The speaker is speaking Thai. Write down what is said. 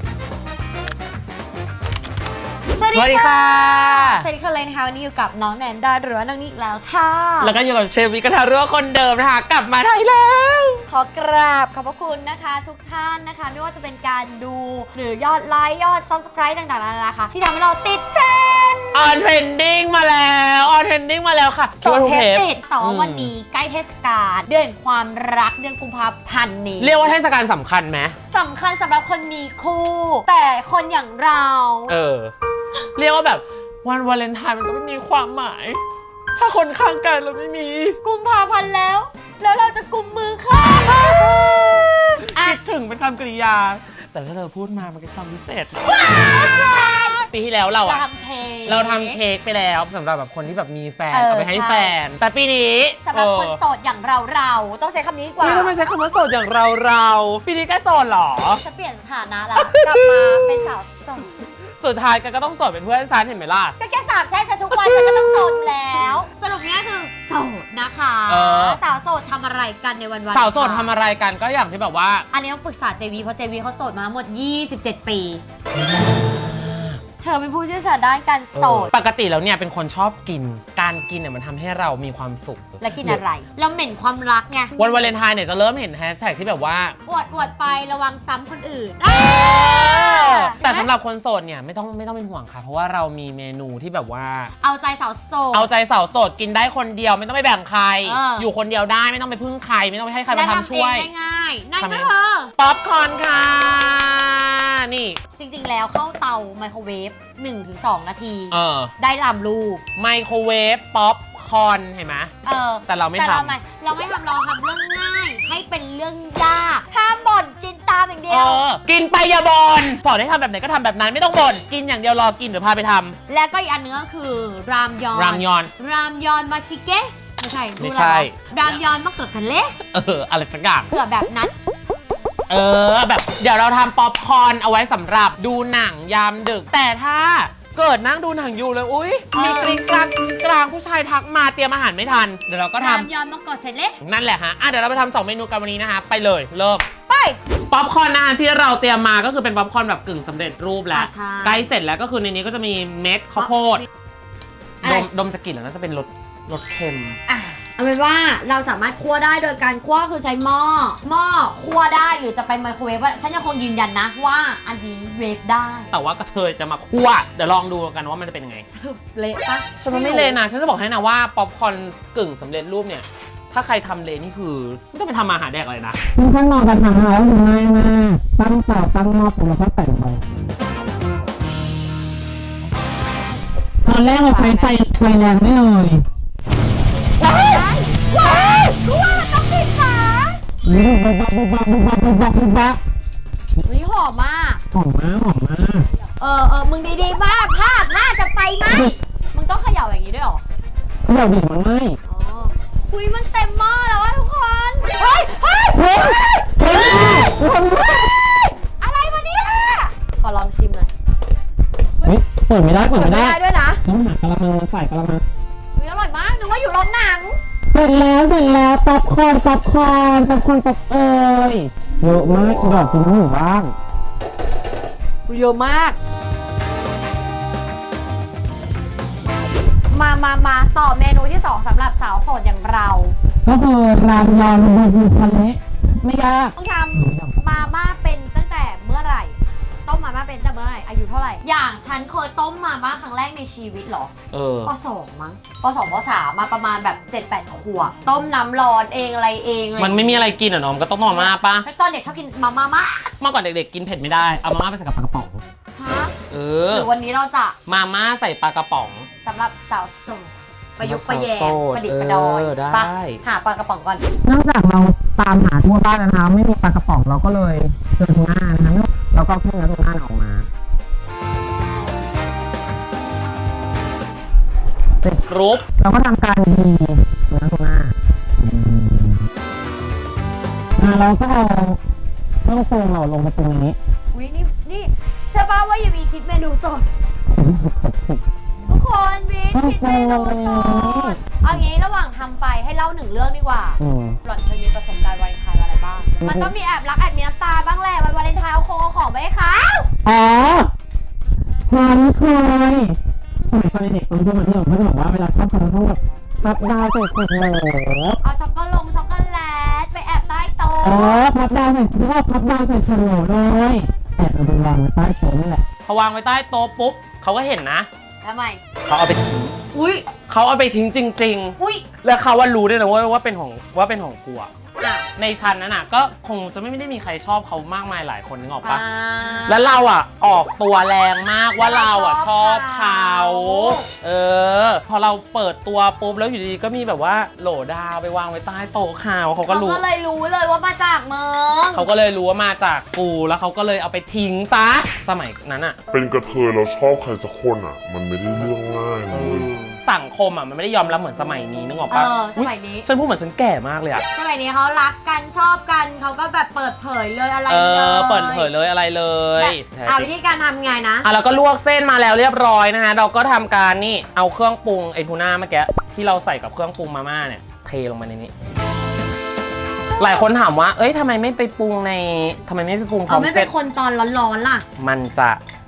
สวัสดีดีค่ะค่ะ สวัสดีค่ะเลยนะคะวันนี้อยู่กับน้องแนนดาหรือว่าน้องนิกแล้วค่ะ แล้วก็อยู่กับเชฟวิกระทาเรือคนเดิมนะคะกลับมาได้แล้ว ขอกราบขอบพระคุณนะคะ ทุกท่านนะคะ ไม่ว่าจะเป็นการดูหรือยอดไลค์ยอด subscribe ต่างๆนานาค่ะที่ทำให้เราติดเทรนด์ออนเทรนดิ้งมาแล้วออนเทรนดิ้งมาแล้วค่ะโสดเทปติดแต่ว่าอืมวันนี้ใกล้เทศกาลเดือนแห่งความรักเดือนกุมภาพันธ์นี้เรียกว่าเทศกาลสำคัญไหมสำคัญสำหรับคนมีคู่ แต่คนอย่างเรา เออ เรียกว่าแบบวันวาเลนไทน์มันก็ไม่มีความหมาย ถ้าคนข้างกันเราไม่มีกุมภาพันธ์แล้ว แล้วเราจะกุมมือค่ะอะคิดถึงเป็นคำกริยา แต่ถ้าเธอพูดมามันเป็นคำพิเศษนะปีที่แล้วเราเราอะ ทำเค้ก เราทำเค้กไปแล้วสำหรับแบบคนที่แบบมีแฟน เออเอาไปให้ใช่ แฟน แต่ปีนี้สำหรับคนเออโสดอย่างเราเราๆต้องใช้คำนี้ดีกว่านี่ทำไมใช้คำว่าโสดอย่างเราเราปีนี้ใกล้โสดเหรอจะเปลี่ยนสถานะแล้วกลับมาเป็นสาวโสด สุดท้ายกันก็ต้องโสดเป็นเพื่อนฉันเห็นไหมล่ะ ก็แค่สาบใช้ฉันทุกวันฉันก็ต้องโสดอยู่แล้ว สรุปเนี้ยคือโสดนะคะเออ สาวโสดทำอะไรกันในวันวันสาวโสดทำอะไรกันก็อย่างที่แบบว่า อันนี้ต้องปรึกษาเจวีเพราะเจวีเขาโสดมาทั้งหมด 27 ปี เธอเป็นผู้เชี่ยวชาญด้านการโสด ปกติแล้วเนี่ยเป็นคนชอบกิน การกินเนี่ยมันทำให้เรามีความสุขและกินอะไร เราเหม็นความรักไงวันวาเลนไทน์เนี่ยจะเริ่มเห็นแฮชแท็กที่แบบว่า อวดอวดไประวังซ้ำคนอื่นแต่สำหรับคนโสดเนี่ยไม่ต้องไม่ต้องเป็นห่วงค่ะ เพราะว่าเรามีเมนูที่แบบว่า เอาใจสาวโสด เอาใจสาวโสดกินได้คนเดียวไม่ต้องไปแบ่งใคร เอออ อยู่คนเดียวได้ไม่ต้องไปพึ่งใคร ไม่ต้องไปให้ใครและมาทำทำเอช่วยงง่ายๆ นั่นทำไงก็คือ ป๊อปคอร์นค่ะ นี่ จริงๆ แล้วเข้าเตาไมโครเวฟ1-2 นาที เออ ได้ตามรูปไมโครเวฟป๊อปคอร์นเห็นไหม เออแต่เราไม่แต่ทำ เราไม่เราไม่ทำเราทำเรื่องง่าย ให้เป็นเรื่องยากห้ามบ่นกินตามอย่างเดีเอยวอ กินไปอย่าบน่นสอนให้ทำแบบไหนก็ทำแบบนั้นไม่ต้องบ่นกินอย่างเดียวรอกินเดี๋ยวพาไปทและก็อีกอันนึงก็คือรามยอนำรามยอน รามยอนมาชิเกะไม่ใช่ไม่พูดใช่อะไรวะรามยอนมะเขือทะเลเออ อะไรสักอย่าง เผื่อแบบนั้น เออ แบบเดี๋ยวเราทำป๊อปคอร์นเอาไว้สำหรับดูหนังยามดึก แต่ถ้าเกิดนั่งดูหนังอยู่เลยอุ้ยมีกริ๊งกลางกริ๊งกลางผู้ชายทักมาเตรียมอาหารไม่ทัน เดี๋ยวเราก็ทรามยอนมะเขือเทะเลำนั่นแหละฮะ อะเดี๋ยวเราไปทำสองเมนูกันวันนี้นะคะ ไปเลย เริ่ม ไป ป๊อปคอร์นนะคะที่เราเตรียมมาก็คือเป็นป๊อปคอร์นแบบกึ่งสำเร็จรูปแล้ว อะใช่ ใกล้เสร็จแล้วก็คือในนี้ก็จะมีเม็ดข้าวโพดอะไรดมดมจะกลิ่นแล้วน่าจะเป็นรสรสเค็ม อะ เอาเป็นว่าเราสามารถคั่วได้โดยการคั่วคือใช้หม้อหม้อคั่วได้หรือจะไปไมโครเวฟว่าฉันยังคงยืนยันนะว่าอันนี้เวฟได้แต่ว่ากระเทยจะมาคั่วเดี๋ยวลองดูกันว่ามันจะเป็นยังไงเละปะฉันว่าไม่เลวนะฉันจะบอกให้นะว่าป๊อปคอร์นกึ่งสำเร็จรูปเนี่ย ถ้าใครทำเลวนี่คือไม่ต้องไปทำอาหารแดกอะไรนะซึ่งขั้นตอนการทำนะคะก็คือง่ายมากตั้งเตาตั้งหม้อปุ๊บแล้วก็ใส่ลงไปตอนแรกเราใช้ไฟไฟแรงได้เลย บุบบับบุบบับบุบบับบุบบับบุบบับวิหอมมาก หอมมากหอมมากเออเออมึงดีๆมากผ้าผ้าจะไปไหมมึงต้องเขย่าอย่างนี้ด้วยเหรอเดี๋ยวดิมันไหมอ๋อคุยมันเต็มหม้อแล้วอะทุกคน เฮ้ยเฮ้ยเฮ้ยเฮ้ยทำไมอะไรวะเนี่ยขอลองชิมหน่อยเฮ้ยเปิดไม่ได้เปิดเปิดไม่ไม่ได้ได้ด้วยนะต้องหากระมังมาใส่กระมังอุ๊ยอร่อยมากนึกว่าอยู่โรงหนัง เสร็จแล้วเสร็จแล้วป๊อปคอร์นป๊อปคอร์นป๊อปคอร์นป๊อปเอ้ยเยอะมากอีดอกกินหมู่บ้านเยอะมาก มามามาต่อเมนูที่ 2สำหรับสาวโสดอย่างเรา ก็คือรามยอนบูบูทะเลไม่ยากต้องทำมาม่า เป็นตั้งแต่เมื่อไหร่อายุเท่าไหร่ อย่างฉันเคยต้มมาม่าครั้งแรกในชีวิตเหรอเออ ปสองมั้งปสองปสามมาประมาณแบบเจ็ดแปดขวบต้มน้ำร้อนเองอะไรเองเลยมันไม่มีอะไรกินอะน้องก็ต้องนอนมาปะแล้วตอนเด็กชอบกินมาม่ามากเมื่อก่อนเด็กๆกินเผ็ดไม่ได้เอามาม่าไปใส่กับปลากระป๋องฮะเอหอรือวันนี้เราจะมาม่าใส่ปลากระป๋อง สำหรับสาวโสดประยุกต์ประแยสำหรับสาวงโสดประดิษฐ์ประดอยเออได้ ปะหาปลากระป๋องก่อนนอกจากเราตามหาทั่วบ้านแล้วนะคะ ไม่มีปลากระป๋องเราก็เลยเจอทูน่านะคะ เราก็เอาเครื่องเนื้อทูน่าออกมาเสร็จกรุบเราก็ทำการดีนะคุณหน้าอ่าเราก็เอาเครื่องปรุงเราลงไปตรงนี้วินี่นี่ใช่ป่าว่าอย่ามีคิดเมนูสด ทุกคนวินคิดเมนูสดเอางี้ระหว่างทำไปให้เล่าหนึ่งเรื่องดีกว่า อืม หล่อนเคยมีประสบการณ์วาเลนไทน์อะไร บ้าง มันต้องมีแอบรักแอบมีน้ำตาบ้างแหละวันวาเลนไทน์เอาคงเอาของไปให้เขาอ๋อฉันเคยสมัยตอนเด็กตอนที่มันเรื่องเขาจะบอกว่าเวลาชอบทำเขาแบบพับดาวใส่ขวดโหลเอาช็อกโกแลตช็อกโกแลตไปแอบใต้โต๊เอะอพับดาวใส่ชอบพับดาวใส่ขวดโหลเลยแอบเอาไปวางไว้ใต้โต๊ะนี่แหละพอวางไว้ใต้โต๊ะปุ๊บเขาก็เห็นนะทำไม เขาเอาไปทิ้งอุ้ยเขาเอาไปทิ้งจริง อุ้ย ๆ แล้วเขาว่ารู้ด้วยนะว่าว่าเป็นของว่าเป็นของกูอะอะ ในชั้นนั้นอะก็คงจะไม่ได้มีใครชอบเขามากมายหลายคนนึกออกปะอ่า แล้วเราอะออกตัวแรงมากว่าเราอะชอบเขาเออ พอเราเปิดตัวปุ๊บแล้วอยู่ดีๆก็มีแบบว่าโหลดาวไปวางไว้ใต้โต๊ะข่าวเขาก็เขารู้ ก็เลยรู้เลยว่ามาจากเมืองเขาก็เลยรู้ว่ามาจากกูแล้วเขาก็เลยเอาไปทิ้งซะสมัยนั้นอะ เป็นกระเทยเราชอบใครสักคนอะ มันไม่ได้เรื่องง่ายเลย สังคมอะมันไม่ได้ยอมรับเหมือนสมัยนี้นึกออกเอปะอสมัยนี้ฉันพูดเหมือนฉันแก่มากเลยอะ สมัยนี้เขารักกันชอบกันเขาก็แบบเปิดเผยเลยอะไรเอเลยอ เปิดเผยเลยอะไรเลยแบบเอาวิธีการทำไงนะ อะแล้วก็ลวกเส้นมาแล้วเรียบร้อยนะฮะเราก็ทำการนี่เอาเครื่องปรุงไอทูน่าเมื่อกี้ที่เราใส่กับเครื่องปรุงมาม่าเนี่ยเทลงมาในนี้ หลายคนถามว่า เอ้ยทำไมไม่ไปปรุงในทำไมไม่ไปปรุงพร้เอาอมไม่เสเป็ร็นจคนตอนร้อนๆล่ะ มันจะ